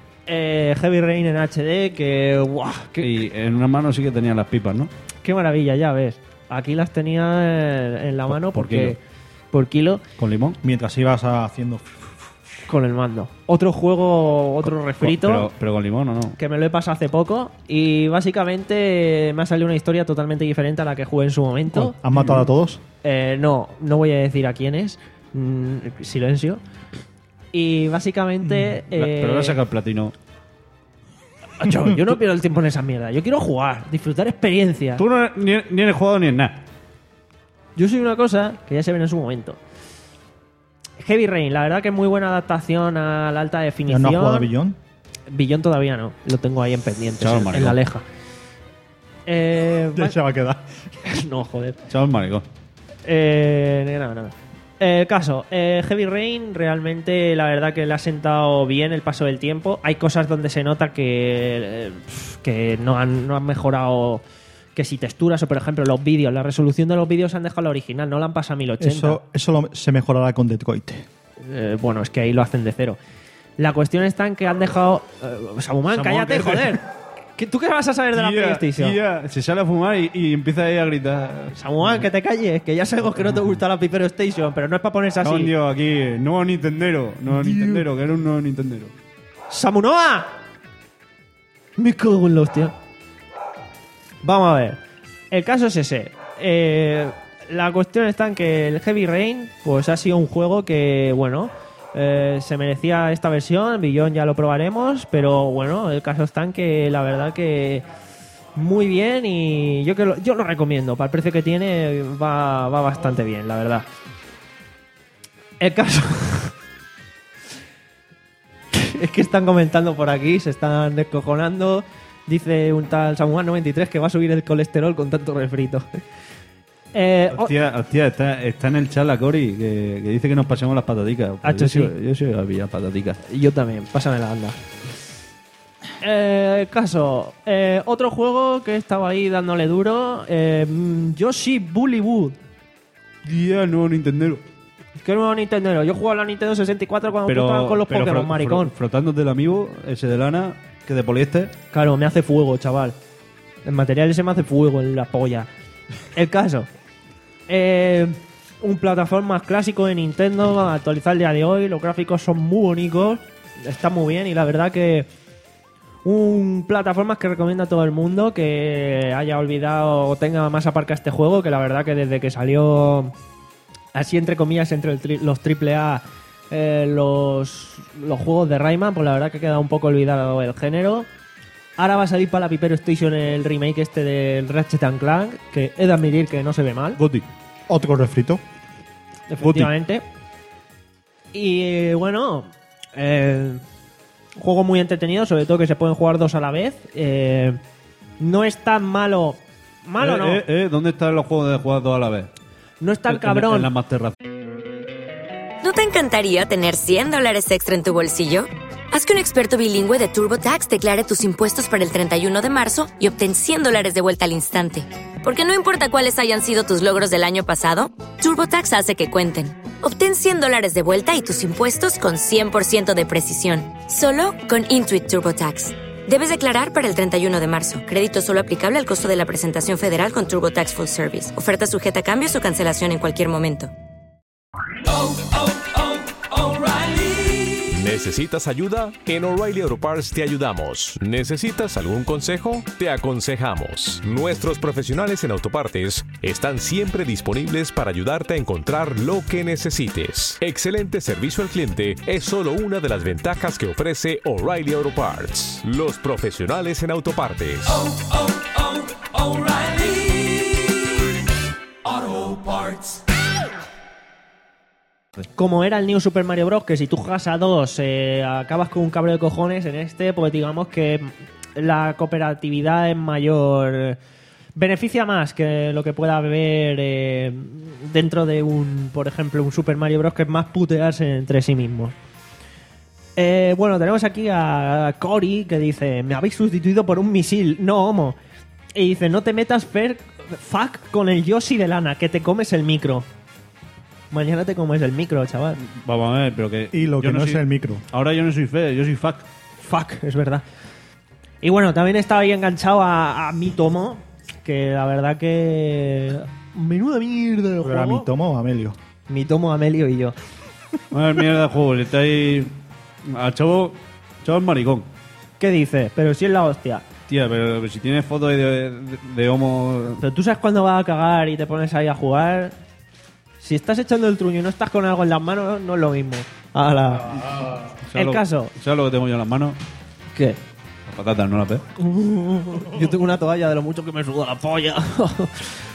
Eh, Heavy Rain en HD, que. ¡Guau! Qué, Y en una mano sí que tenía las pipas, ¿no? qué maravilla, ya ves. Aquí las tenía en, en la Por- mano por porque. kilo. Por kilo Con limón. Mientras ibas haciendo... con el mando. Otro juego, otro refrito. Pero, pero con limón o no. que me lo he pasado hace poco y básicamente me ha salido una historia totalmente diferente a la que jugué en su momento. Oh. ¿Has matado a todos? Eh, no, no voy a decir a quién es. Mm, silencio. Y básicamente... Mm, La- eh, Pero ahora saca el platino. Yo, yo no pierdo el tiempo en esa mierda. Yo quiero jugar, disfrutar experiencia. Tú no, ni, ni eres jugador ni en nada. Yo soy una cosa que ya se ve en su momento. Heavy Rain, la verdad que es muy buena adaptación a la alta ¿Ya definición. no has jugado a Billón? Billón todavía no, lo tengo ahí en pendiente, Chao, en maricón. la leja. Eh, Ya se va a quedar. no, joder. Chaval maricón. Eh, nada, nada. El caso, eh, Heavy Rain realmente la verdad que le ha sentado bien el paso del tiempo. Hay cosas donde se nota que, eh, pf, que no, han, no han mejorado, que si texturas o por ejemplo los vídeos, la resolución de los vídeos se han dejado la original, no la han pasado a 1080. Eso, eso lo- se mejorará con Detroit. Eh, bueno, es que ahí lo hacen de cero. La cuestión está en que han dejado. eh, Samuman, Samuman, cállate, que- joder. ¿Qué- ¿Tú qué vas a saber de la Tía, PlayStation? tía, se sale a fumar y, y empieza ahí a gritar. Samuán, que te calles, que ya sabemos que no te gusta la Pipero Station, pero no es para ponerse No, así. tío, aquí, eh, nuevo Nintendero. Nuevo Nintendero, que era un nuevo Nintendero. ¡Samunoa! Me cago en la hostia. Vamos a ver. El caso es ese. Eh, la cuestión está en que el Heavy Rain pues ha sido un juego que, bueno, eh, se merecía esta versión. Billón ya lo probaremos, pero bueno, el caso está en que la verdad que muy bien y yo, que lo, yo lo recomiendo. Para el precio que tiene va, va bastante bien, la verdad. El caso... Es que están comentando por aquí, se están descojonando. Dice un tal Samuel 93 que va a subir el colesterol con tanto refrito. Eh, o- Hostia, hostia, está, está en el chat la Cori, que, que dice que nos pasemos las pataticas. Pues Hacho, yo, sí. soy- yo soy había pataticas. yo también, pásame la banda. Eh, caso, eh, otro juego que estaba ahí dándole duro, eh, mm, Yoshi Bully Wood. Tía, nuevo Nintendero. Que nuevo Nintendo. Yo jugaba a la Nintendo 64 cuando Pero, putaban con los pero Pokémon, fro- maricón. fro- frotándote el amigo, ese de lana, que de poliéster. Claro, me hace fuego, chaval. El material ese me hace fuego en la polla. El caso. Eh, un plataforma clásico de Nintendo, actualizar el día de hoy. Los gráficos son muy bonitos. Está muy bien y la verdad que... Un plataformas que recomienda a todo el mundo que haya olvidado o tenga más aparca este juego, que la verdad que desde que salió así entre comillas entre el tri- los triple A eh, los, los juegos de Rayman, pues la verdad que queda un poco olvidado el género. Ahora va a salir para la Pipero Station el remake este del Ratchet and Clank, que he de admitir que no se ve mal, Goti. Otro refrito. efectivamente. Y eh, bueno, eh, un juego muy entretenido, sobre todo que se pueden jugar dos a la vez. Eh, no es tan malo. Malo Eh, Ah, no. eh, eh, ¿Dónde están los juegos de jugar dos a la vez? no es En- tan en- cabrón. En, las más terrazas. ¿No te encantaría tener 100 dólares extra en tu bolsillo? Haz que un experto bilingüe de TurboTax declare tus impuestos para el 31 de marzo y obtén 100 dólares de vuelta al instante. Porque no importa cuáles hayan sido tus logros del año pasado, TurboTax hace que cuenten. Obtén 100 dólares de vuelta y tus impuestos con 100% de precisión, solo con Intuit TurboTax. Debes declarar para el 31 de marzo. Crédito solo aplicable al costo de la presentación federal con TurboTax Full Service. Oferta sujeta a cambios o cancelación en cualquier momento. ¿Necesitas ayuda? En O'Reilly Auto Parts te ayudamos. ¿Necesitas algún consejo? Te aconsejamos. Nuestros profesionales en autopartes están siempre disponibles para ayudarte a encontrar lo que necesites. Excelente servicio al cliente es solo una de las ventajas que ofrece O'Reilly Auto Parts. Los profesionales en autopartes. como era el New Super Mario Bros. que si tú juegas a dos eh, acabas con un cabreo de cojones en este, pues digamos que la cooperatividad es mayor. Beneficia más que lo que pueda haber eh, dentro de un, por ejemplo, un Super Mario Bros. que es más putearse entre sí mismos. Eh, bueno, tenemos aquí a Cory que dice: Me habéis sustituido por un misil, no homo. Y dice: No te metas, Fer, fuck, con el Yoshi de lana, que te comes el micro. Mañana te comes el micro, chaval. Vamos a ver, pero que. Y lo yo que no, es soy- el micro. Ahora yo no soy fe, yo soy fuck. Fuck, es verdad. Y bueno, también estaba ahí enganchado a, a mi tomo, que la verdad que. Menuda mierda de ¿Era mi juego. tomo o Amelio? Mi tomo, Amelio y yo. Madre mierda de juego, le estáis. Al chavo. Chavo es maricón. ¿Qué dices? Pero si es la hostia. Tía, pero si tienes fotos ahí de, de, de homo. Pero tú sabes cuándo vas a cagar y te pones ahí a jugar. Si estás echando el truño y no estás con algo en las manos, no es lo mismo. Ahora, ¿sabes El lo- caso. ¿Sabes lo que tengo yo en las manos? ¿qué? Las patatas, no las ves. Yo tengo una toalla de lo mucho que me suda la polla.